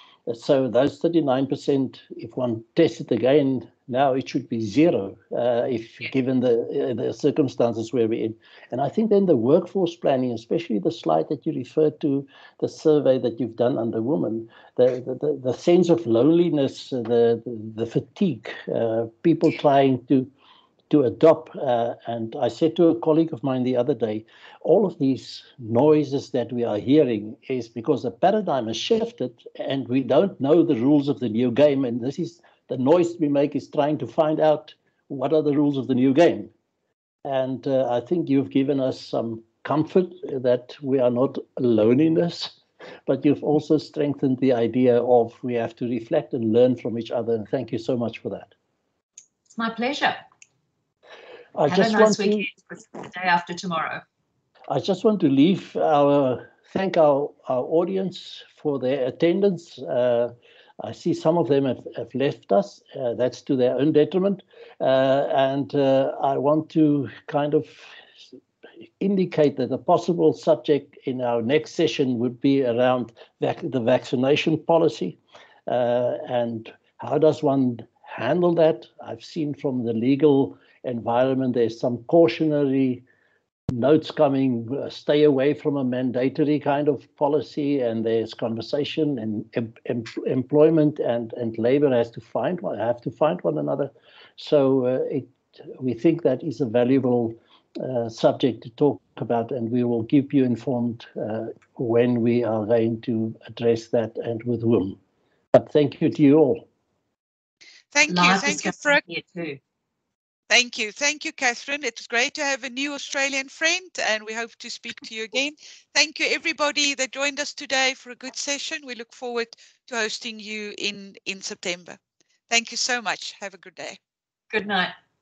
So those 39%, if one tests it again now, it should be zero uh, if given the uh, the circumstances where we're in. And I think then the workforce planning, especially the slide that you referred to, the survey that you've done under women, the the, the sense of loneliness, the the, the fatigue, uh, people trying to to adopt. Uh, and I said to a colleague of mine the other day, all of these noises that we are hearing is because the paradigm has shifted and we don't know the rules of the new game. And this is the noise we make is trying to find out what are the rules of the new game. And uh, I think you've given us some comfort that we are not alone in this, but you've also strengthened the idea of we have to reflect and learn from each other. And thank you so much for that. It's my pleasure. I Have just a nice weekend. To, day after tomorrow. I just want to leave our thank our, our audience for their attendance. Uh, I see some of them have, have left us. Uh, that's to their own detriment. Uh, and uh, I want to kind of indicate that a possible subject in our next session would be around vac the vaccination policy uh, and how does one handle that? I've seen from the legal environment there's some cautionary notes coming uh, stay away from a mandatory kind of policy and there's conversation and em em employment and and labor has to find one have to find one another. So uh, it we think that is a valuable uh, subject to talk about and we will keep you informed uh, when we are going to address that and with whom. But thank you to you all. Thank Live you thank you Frank. Here too. Thank you. Thank you, Catherine. It's great to have a new Australian friend and we hope to speak to you again. Thank you, everybody that joined us today for a good session. We look forward to hosting you in, in September. Thank you so much. Have a good day. Good night.